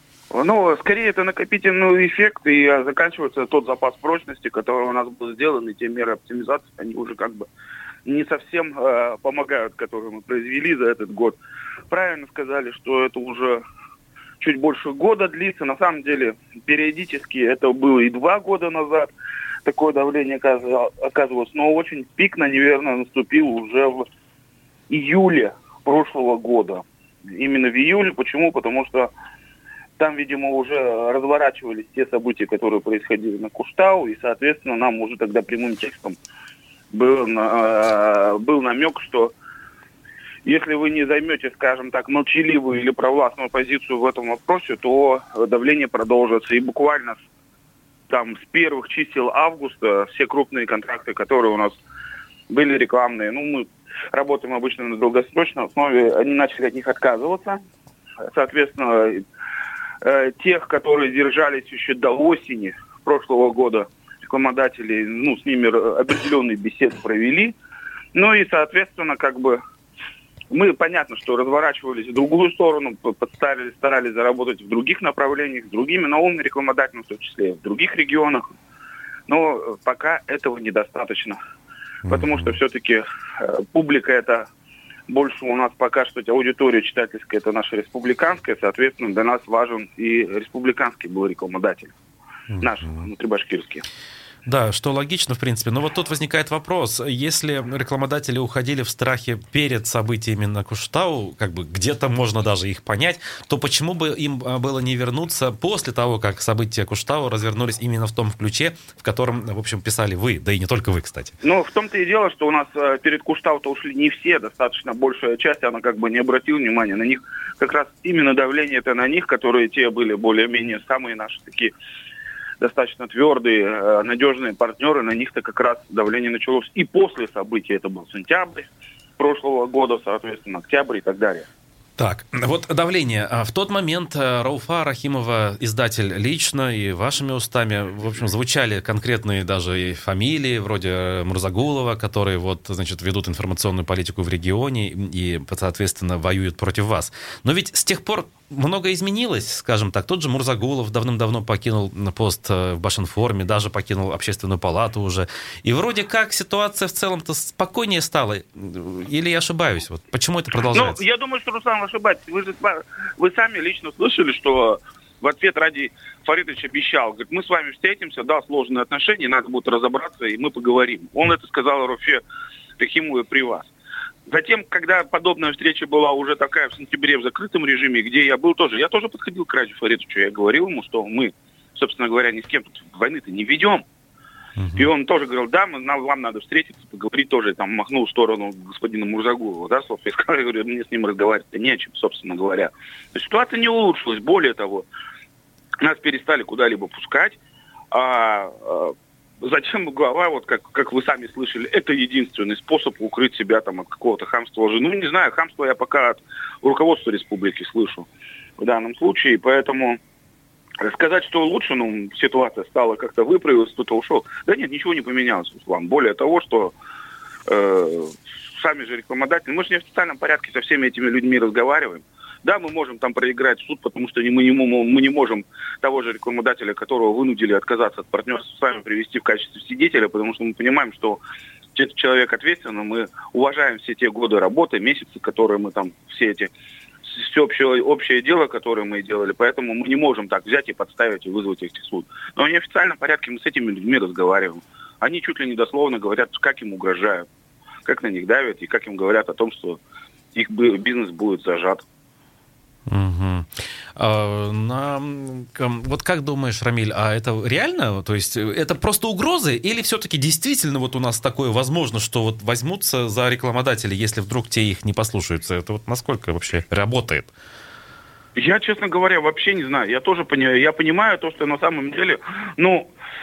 Ну, скорее это накопительный эффект, и заканчивается тот запас прочности, который у нас был сделан, и те меры оптимизации, они уже как бы не совсем э, помогают, которые мы произвели за этот год. Правильно сказали, что это уже чуть больше года длится. На самом деле, периодически это было и два года назад. Такое давление оказывалось. Но очень пик, наверное, наступил уже в июле прошлого года. Именно в июле. Почему? Потому что там, видимо, уже разворачивались те события, которые происходили на Куштау, и, соответственно, нам уже тогда прямым текстом был, э, был намек, что если вы не займете, скажем так, молчаливую или провластную позицию в этом вопросе, то давление продолжится. И буквально там с первых чисел августа все крупные контракты, которые у нас были рекламные, ну, мы работаем обычно на долгосрочной основе, они начали от них отказываться. Соответственно, э, тех, которые держались еще до осени прошлого года, рекламодателей, ну, с ними определенный бесед провели. Ну и, соответственно, как бы мы, понятно, что разворачивались в другую сторону, подставили, старались заработать в других направлениях, с другими новыми рекламодателями, в том числе в других регионах. Но пока этого недостаточно. Потому что все-таки э, публика это больше у нас пока что аудитория читательская, это наша республиканская, соответственно, для нас важен и республиканский был рекламодатель, наш внутрибашкирский. Да, что логично, в принципе. Но вот тут возникает вопрос. Если рекламодатели уходили в страхе перед событиями на Куштау, как бы где-то можно даже их понять, то почему бы им а, было не вернуться после того, как события Куштау развернулись именно в том ключе, в котором, в общем, писали вы, да и не только вы, кстати? Ну, в том-то и дело, что у нас э, перед Куштау-то ушли не все, достаточно большая часть, она как бы не обратила внимания на них. Как раз именно давление это на них, которые те были более-менее самые наши такие достаточно твердые, э, надежные партнеры, на них-то как раз давление началось и после событий. Это был сентябрь прошлого года, соответственно, октябрь и так далее. Так, вот давление. А в тот момент э, Рауфа Рахимова, издатель лично и вашими устами, в общем, звучали конкретные даже и фамилии, вроде Мурзагулова, которые вот, значит, ведут информационную политику в регионе и, соответственно, воюют против вас. Но ведь с тех пор много изменилось, скажем так. Тот же Мурзагулов давным-давно покинул пост э, в Башинформе, даже покинул общественную палату уже. И вроде как ситуация в целом-то спокойнее стала. Или я ошибаюсь? Вот почему это продолжается? Ну, я думаю, что Руслан ошибается. Вы, же, вы сами лично слышали, что в ответ ради Фаридович обещал, говорит, мы с вами встретимся, да, сложные отношения, надо будет разобраться, и мы поговорим. Он это сказал Руфе Тахимуя при вас. Затем, когда подобная встреча была уже такая в сентябре в закрытом режиме, где я был тоже, я тоже подходил к Раджу Фаридовичу, я говорил ему, что мы, собственно говоря, ни с кем тут войны-то не ведем. Uh-huh. И он тоже говорил, да, мы, нам, вам надо встретиться, поговорить тоже, там, махнул в сторону господина Мурзагулова, да, собственно, я сказал, я говорю, мне с ним разговаривать-то не о чем, собственно говоря. То ситуация не улучшилась, более того, нас перестали куда-либо пускать, а, а Зачем глава, вот как, как вы сами слышали, это единственный способ укрыть себя там от какого-то хамства лжи. Ну, не знаю, хамство я пока от руководства республики слышу в данном случае, поэтому сказать, что лучше, ну, ситуация стала как-то выправилась, кто-то ушел. Да нет, ничего не поменялось, Руслан. Более того, что э, сами же рекламодатели, мы же не в официальном порядке со всеми этими людьми разговариваем. Да, мы можем там проиграть суд, потому что мы не, мы не можем того же рекламодателя, которого вынудили отказаться от партнерства, с вами привести в качестве свидетеля, потому что мы понимаем, что этот человек ответственный, мы уважаем все те годы работы, месяцы, которые мы там, все эти все общее, общее дело, которое мы делали, поэтому мы не можем так взять и подставить и вызвать их в суд. Но в неофициальном порядке мы с этими людьми разговариваем. Они чуть ли не дословно говорят, как им угрожают, как на них давят и как им говорят о том, что их бизнес будет зажат. Угу. А, на, вот как думаешь, Рамиль, а это реально? То есть это просто угрозы или все-таки действительно вот у нас такое возможно, что вот возьмутся за рекламодатели, если вдруг те их не послушаются? Это вот насколько вообще работает? Я, честно говоря, вообще не знаю. Я тоже понимаю, я понимаю то, что на самом деле, ну,